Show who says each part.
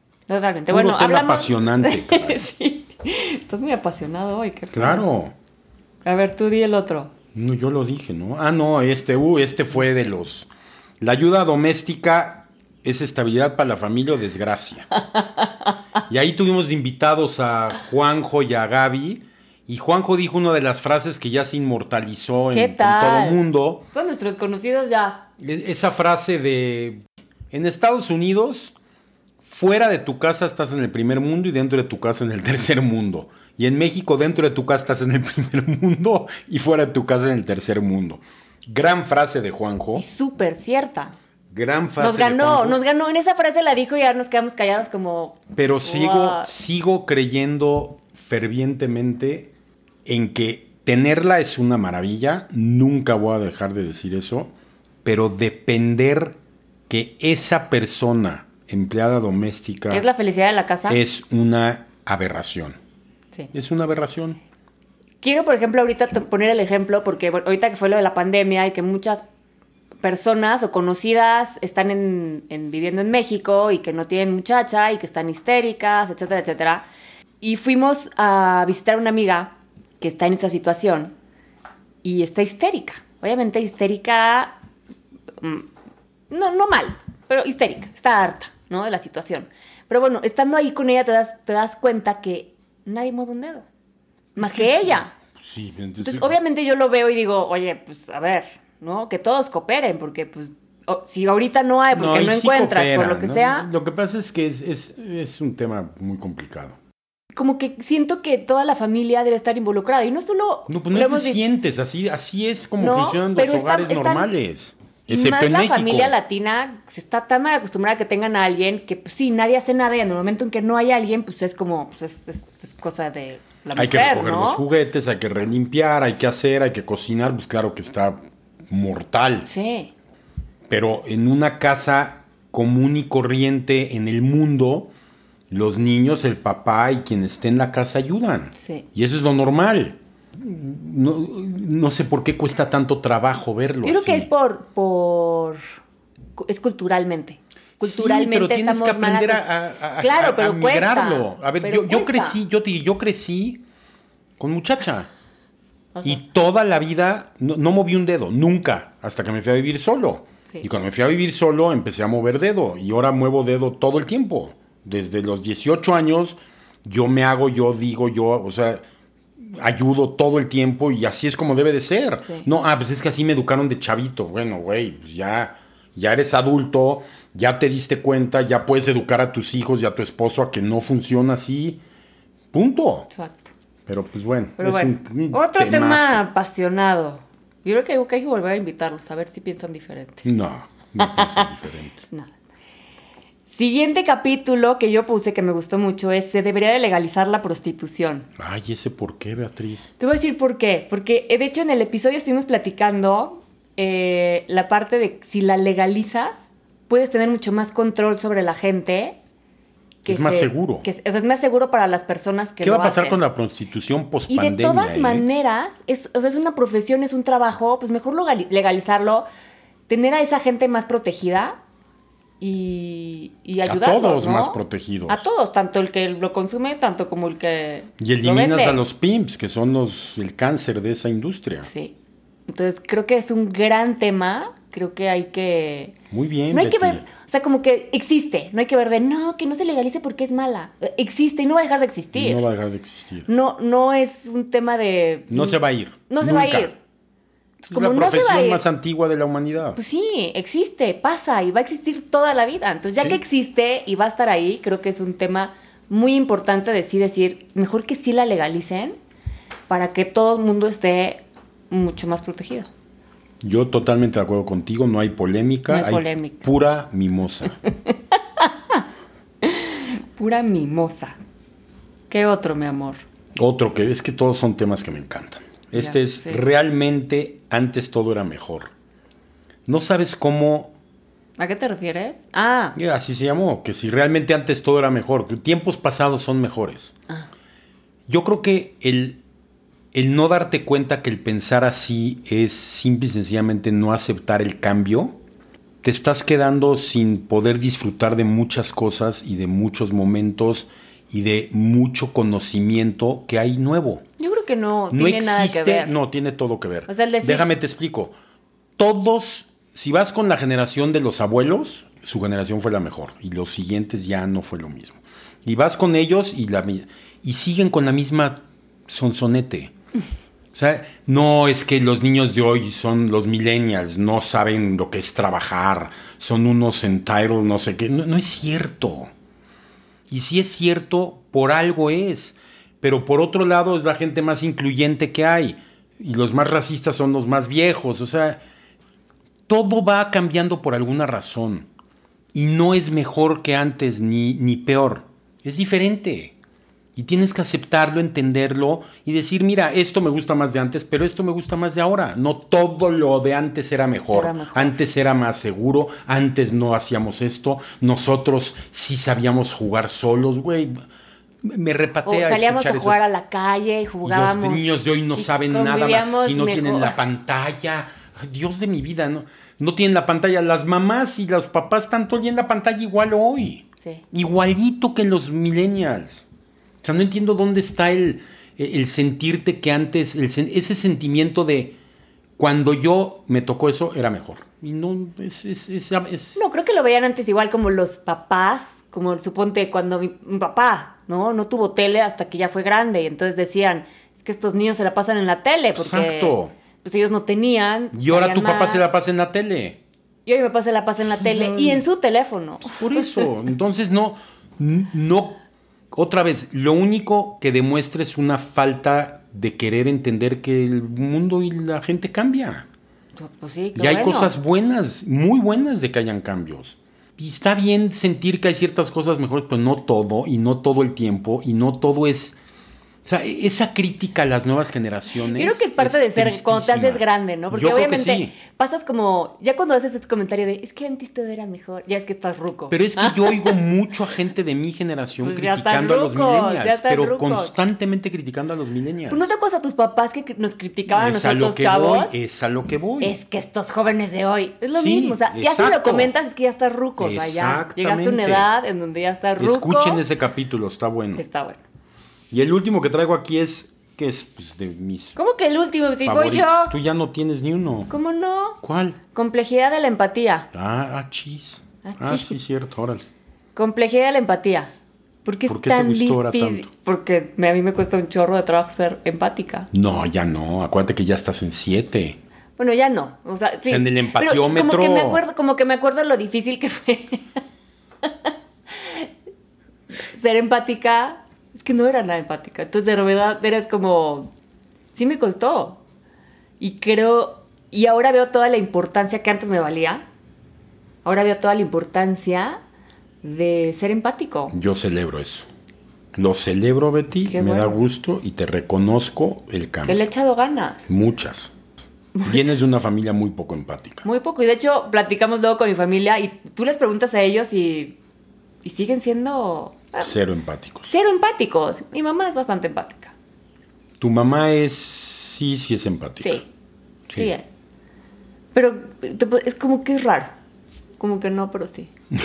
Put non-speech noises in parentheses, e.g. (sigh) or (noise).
Speaker 1: Totalmente.
Speaker 2: Puro
Speaker 1: bueno,
Speaker 2: tema
Speaker 1: hablamos... (laughs)
Speaker 2: apasionante, caray.
Speaker 1: sí. Estás muy apasionado hoy. qué pedo.
Speaker 2: Claro.
Speaker 1: A ver, tú di el otro.
Speaker 2: No, yo lo dije, ¿no? Ah, no, este, uh, este fue de los. La ayuda doméstica es estabilidad para la familia o
Speaker 1: (laughs)
Speaker 2: desgracia. Y ahí tuvimos de invitados a Juanjo y a Gaby. Y Juanjo dijo una de las frases que ya se inmortalizó en,
Speaker 1: ¿Qué
Speaker 2: en todo
Speaker 1: tal?
Speaker 2: el mundo.
Speaker 1: Todos nuestros conocidos ya.
Speaker 2: E- Esa frase de en Estados Unidos, fuera de tu casa estás en el primer mundo y dentro de tu casa en el tercer mundo. Y en México, dentro de tu casa estás en el (laughs) primer mundo y fuera de tu casa en el tercer mundo. Gran frase de Juanjo.
Speaker 1: Y súper cierta.
Speaker 2: Gran frase
Speaker 1: Nos
Speaker 2: de
Speaker 1: ganó,
Speaker 2: Juanjo.
Speaker 1: nos ganó. En esa frase la dijo y ya nos quedamos callados como...
Speaker 2: Pero sigo,
Speaker 1: Wow.
Speaker 2: sigo creyendo fervientemente en que tenerla es una maravilla. Nunca voy a dejar de decir eso. Pero depender que esa persona, empleada doméstica,
Speaker 1: Es la felicidad de la casa.
Speaker 2: es una aberración.
Speaker 1: Sí.
Speaker 2: Es una aberración.
Speaker 1: Quiero, por ejemplo, ahorita te- poner el ejemplo, porque bueno, ahorita que fue lo de la pandemia y que muchas personas o conocidas están en- en- viviendo en México y que no tienen muchacha y que están histéricas, etcétera, etcétera. Y fuimos a visitar a una amiga que está en esa situación y está histérica. Obviamente histérica, mm, no, no mal, pero histérica, está harta, ¿no? De la situación. Pero bueno, estando ahí con ella te das, te das cuenta que nadie mueve un dedo, más que, ella.
Speaker 2: Sí,
Speaker 1: Entonces, obviamente yo lo veo y digo, oye, pues a ver, ¿no? Que todos cooperen, porque pues o- si ahorita no hay, porque no,
Speaker 2: y sí
Speaker 1: encuentras, por
Speaker 2: coopera,
Speaker 1: lo que
Speaker 2: ¿no?
Speaker 1: sea,
Speaker 2: Lo que pasa es que es, es- es un tema muy complicado.
Speaker 1: como que siento que toda la familia debe estar involucrada. Y no solo.
Speaker 2: No,
Speaker 1: lo
Speaker 2: pues no
Speaker 1: hemos
Speaker 2: te
Speaker 1: visto-
Speaker 2: sientes, así, así es como
Speaker 1: No,
Speaker 2: funcionan los
Speaker 1: pero está-
Speaker 2: hogares
Speaker 1: están-
Speaker 2: normales.
Speaker 1: Y
Speaker 2: Excepto
Speaker 1: más
Speaker 2: en
Speaker 1: la
Speaker 2: México.
Speaker 1: familia latina se está tan mal acostumbrada a que tengan a alguien que, pues sí, nadie hace nada y en el momento en que no hay alguien, pues es como, pues es, es- es cosa de la
Speaker 2: hay que
Speaker 1: mujer,
Speaker 2: recoger
Speaker 1: ¿no?
Speaker 2: los juguetes, hay que relimpiar, hay que hacer, hay que cocinar, pues claro que está mortal.
Speaker 1: Sí.
Speaker 2: Pero en una casa común y corriente en el mundo, los niños, el papá y quien esté en la casa ayudan.
Speaker 1: Sí.
Speaker 2: Y eso es lo normal. No, no sé por qué cuesta tanto trabajo verlo.
Speaker 1: Yo creo que
Speaker 2: así.
Speaker 1: es por, por es culturalmente.
Speaker 2: Sí,
Speaker 1: Culturalmente
Speaker 2: pero tienes
Speaker 1: estamos
Speaker 2: que aprender
Speaker 1: mal
Speaker 2: a, a- a-
Speaker 1: Claro,
Speaker 2: a-
Speaker 1: pero
Speaker 2: a migrarlo.
Speaker 1: cuesta,
Speaker 2: a ver,
Speaker 1: pero
Speaker 2: yo, yo
Speaker 1: cuesta.
Speaker 2: crecí, yo te digo, yo crecí con muchacha.
Speaker 1: Ajá.
Speaker 2: Y toda la vida no, no moví un dedo, nunca, hasta que me fui a vivir solo.
Speaker 1: Sí.
Speaker 2: Y cuando me fui a vivir solo empecé a mover dedo y ahora muevo dedo todo el tiempo. Desde los 18 años yo me hago, yo digo, yo, o sea, ayudo todo el tiempo y así es como debe de ser.
Speaker 1: Sí.
Speaker 2: No, ah, pues es que así me educaron de chavito. Bueno, güey, pues ya, ya eres adulto, ya te diste cuenta, ya puedes educar a tus hijos y a tu esposo a que no funciona así. Punto.
Speaker 1: Exacto.
Speaker 2: Pero pues bueno,
Speaker 1: Pero
Speaker 2: es
Speaker 1: bueno,
Speaker 2: un- un
Speaker 1: otro tema
Speaker 2: temazo.
Speaker 1: apasionado. Yo creo que hay- que hay que volver a invitarlos, a ver si piensan diferente.
Speaker 2: No, no pienso (laughs) diferente.
Speaker 1: Nada. Siguiente capítulo que yo puse que me gustó mucho es se debería de legalizar la prostitución.
Speaker 2: Ay, ¿ese por qué, Beatriz?
Speaker 1: Te voy a decir por qué. Porque eh, de hecho en el episodio estuvimos platicando eh, la parte de si la legalizas, puedes tener mucho más control sobre la gente.
Speaker 2: Es más seguro.
Speaker 1: que es- o sea, es más seguro para las personas que
Speaker 2: ¿Qué va a
Speaker 1: lo
Speaker 2: pasar
Speaker 1: hacen.
Speaker 2: con la prostitución
Speaker 1: Y
Speaker 2: pospandemia?
Speaker 1: de todas
Speaker 2: eh?
Speaker 1: maneras, es, o sea, es una profesión, es un trabajo, pues mejor logali- legalizarlo, tener a esa gente más protegida y, y
Speaker 2: A
Speaker 1: ayudarlos,
Speaker 2: todos
Speaker 1: ¿no?
Speaker 2: más protegidos.
Speaker 1: A todos, tanto el que lo consume, tanto como el que
Speaker 2: Y
Speaker 1: lo
Speaker 2: eliminas
Speaker 1: vende.
Speaker 2: a los pimps, que son los el cáncer de esa industria.
Speaker 1: Sí. Entonces, creo que es un gran tema, creo que hay que...
Speaker 2: Muy bien,
Speaker 1: No hay que
Speaker 2: Betty.
Speaker 1: ver, o sea, como que existe, no hay que ver de, no, que no se legalice porque es mala. Eh, Existe y no va a dejar de existir.
Speaker 2: No
Speaker 1: No,
Speaker 2: va a dejar de existir.
Speaker 1: no, es un tema de...
Speaker 2: No se va a ir.
Speaker 1: No se va
Speaker 2: Nunca.
Speaker 1: a ir.
Speaker 2: Es
Speaker 1: Como
Speaker 2: la
Speaker 1: no se
Speaker 2: profesión
Speaker 1: va a ir,
Speaker 2: más antigua de la humanidad.
Speaker 1: pues sí, existe, pasa y va a existir toda la vida. Entonces, ya
Speaker 2: Sí.
Speaker 1: que existe y va a estar ahí, creo que es un tema muy importante de sí decir, mejor que sí la legalicen para que todo el mundo esté mucho más protegido.
Speaker 2: Yo totalmente de acuerdo contigo, no hay polémica,
Speaker 1: No hay polémica.
Speaker 2: pura
Speaker 1: (laughs)
Speaker 2: mimosa.
Speaker 1: Pura mimosa. ¿Qué otro, mi amor?
Speaker 2: Otro que es que todos son temas que me encantan. Este
Speaker 1: Ya,
Speaker 2: es
Speaker 1: sí.
Speaker 2: realmente antes todo era mejor. No sabes cómo
Speaker 1: ¿A qué te refieres? Ah,
Speaker 2: Eh, Así se llamó, que si realmente antes todo era mejor, que tiempos pasados son mejores.
Speaker 1: Ah.
Speaker 2: Yo creo que el, el no darte cuenta que el pensar así es simple y sencillamente no aceptar el cambio, te estás quedando sin poder disfrutar de muchas cosas y de muchos momentos y de mucho conocimiento que hay nuevo.
Speaker 1: yo creo que no,
Speaker 2: No
Speaker 1: tiene nada
Speaker 2: existe,
Speaker 1: que ver.
Speaker 2: no, tiene todo que ver.
Speaker 1: O sea, el decir-
Speaker 2: Déjame te explico. Todos, si vas con la generación de los abuelos, su generación fue la mejor y los siguientes ya no fue lo mismo. Y vas con ellos y la mi- y siguen con la misma sonsonete. O sea, no es que los niños de hoy son los millennials, no saben lo que es trabajar, son unos entitled, no sé qué. No, no es cierto. Y si es cierto, por algo es. Pero por otro lado, es la gente más incluyente que hay. Y los más racistas son los más viejos. O sea, todo va cambiando por alguna razón. Y no es mejor que antes, ni, ni peor. Es diferente. Y tienes que aceptarlo, entenderlo y decir, mira, esto me gusta más de antes, pero esto me gusta más de ahora. No todo lo de antes era mejor.
Speaker 1: Era mejor.
Speaker 2: Antes era más seguro, antes no hacíamos esto, nosotros sí sabíamos jugar solos, güey. Me
Speaker 1: O
Speaker 2: repatea
Speaker 1: salíamos
Speaker 2: escuchar
Speaker 1: a
Speaker 2: eso.
Speaker 1: jugar a la calle y
Speaker 2: Y
Speaker 1: jugábamos.
Speaker 2: Los niños de hoy no
Speaker 1: y
Speaker 2: saben nada más
Speaker 1: convivíamos
Speaker 2: si no tienen
Speaker 1: mejor.
Speaker 2: la pantalla. Ay, Dios de mi vida, no, no tienen la pantalla. Las mamás y los papás están todo el día en la pantalla igual hoy.
Speaker 1: Sí.
Speaker 2: Igualito que los millennials. O sea, no entiendo dónde está el, el sentirte que antes, el sen- ese sentimiento de cuando yo me tocó eso era mejor. Y no, es, es- es- es-
Speaker 1: No, creo que lo veían antes igual como los papás, como suponte cuando mi, mi papá, ¿no? No tuvo tele hasta que ya fue grande y entonces decían, es que estos niños se la pasan en la tele porque
Speaker 2: Exacto.
Speaker 1: pues ellos no tenían.
Speaker 2: Y ahora tu
Speaker 1: sabían
Speaker 2: papá
Speaker 1: más.
Speaker 2: se la pasa en la tele.
Speaker 1: Y hoy mi papá se
Speaker 2: Pues,
Speaker 1: la pasa en la tele y en su teléfono.
Speaker 2: Por eso. Entonces no, n- no, Otra vez, lo único que demuestra es una falta de querer entender que el mundo y la gente cambia.
Speaker 1: Pues sí, qué
Speaker 2: Y hay
Speaker 1: bueno.
Speaker 2: cosas buenas, muy buenas de que hayan cambios. Y está bien sentir que hay ciertas cosas mejores, pero no todo, y no todo el tiempo, y no todo es... O sea, e- esa crítica a las nuevas generaciones...
Speaker 1: Yo creo que es parte de ser cuando te
Speaker 2: tristísima.
Speaker 1: haces grande, ¿no? Porque
Speaker 2: Yo creo que sí.
Speaker 1: obviamente pasas como. Ya cuando haces ese comentario de es que antes todo era mejor, ya es que estás ruco.
Speaker 2: Pero es que yo oigo mucho a gente de mi generación
Speaker 1: Pues ya están
Speaker 2: criticando a los
Speaker 1: rucos, ya
Speaker 2: millennials,
Speaker 1: están
Speaker 2: pero
Speaker 1: rucos.
Speaker 2: constantemente criticando a los millennials.
Speaker 1: Pues no te acuerdas a tus papás que cri- nos criticaban a
Speaker 2: es a lo
Speaker 1: nosotros,
Speaker 2: que
Speaker 1: chavos.
Speaker 2: voy, es a lo que voy.
Speaker 1: Es que estos jóvenes de hoy es lo
Speaker 2: Sí,
Speaker 1: mismo. O sea, ya si lo
Speaker 2: exacto.
Speaker 1: comentas es que ya estás ruco. O sea, ya llegaste a una
Speaker 2: Exactamente.
Speaker 1: edad en donde ya estás ruco.
Speaker 2: Escuchen ese capítulo, está bueno.
Speaker 1: Está bueno.
Speaker 2: Y el último que traigo aquí es, que es pues, de mis
Speaker 1: ¿Cómo que el último? Si voy
Speaker 2: favoritos.
Speaker 1: yo.
Speaker 2: Tú ya no tienes ni uno.
Speaker 1: ¿Cómo no?
Speaker 2: ¿Cuál?
Speaker 1: Complejidad de la empatía.
Speaker 2: Ah, ah, chis.
Speaker 1: Ah,
Speaker 2: Ah,
Speaker 1: chis.
Speaker 2: sí, cierto, órale.
Speaker 1: Complejidad de la empatía. ¿Por qué,
Speaker 2: ¿Por
Speaker 1: es
Speaker 2: qué te
Speaker 1: tan
Speaker 2: gustó ahora
Speaker 1: difícil?
Speaker 2: tanto?
Speaker 1: Porque me- a mí me cuesta un chorro de trabajo ser empática.
Speaker 2: No, ya no. Acuérdate que ya estás en siete.
Speaker 1: Bueno, ya no. O sea, sí.
Speaker 2: sea, en el
Speaker 1: Pero
Speaker 2: empatiómetro.
Speaker 1: Como que me acuerdo, como que me acuerdo lo difícil que fue. (laughs) Ser empática. Es que no era nada empática. Entonces, de verdad, eres como. Sí me costó. Y creo. Y ahora veo toda la importancia que antes me valía. Ahora veo toda la importancia de ser empático.
Speaker 2: Yo celebro eso. Lo celebro, Betty.
Speaker 1: Qué
Speaker 2: me da
Speaker 1: bueno.
Speaker 2: gusto y te reconozco el
Speaker 1: Que
Speaker 2: cambio.
Speaker 1: le he echado ganas.
Speaker 2: Muchas. Vienes de una familia muy poco empática.
Speaker 1: Muy poco. Y de hecho, platicamos luego con mi familia y tú les preguntas a ellos y, y siguen siendo ah,
Speaker 2: Cero empáticos.
Speaker 1: cero empáticos. Mi mamá es bastante empática.
Speaker 2: Tu mamá es. Sí, sí es empática.
Speaker 1: Sí. Sí, es. Pero te pu- es como que es raro. Como que no, pero (laughs) sí.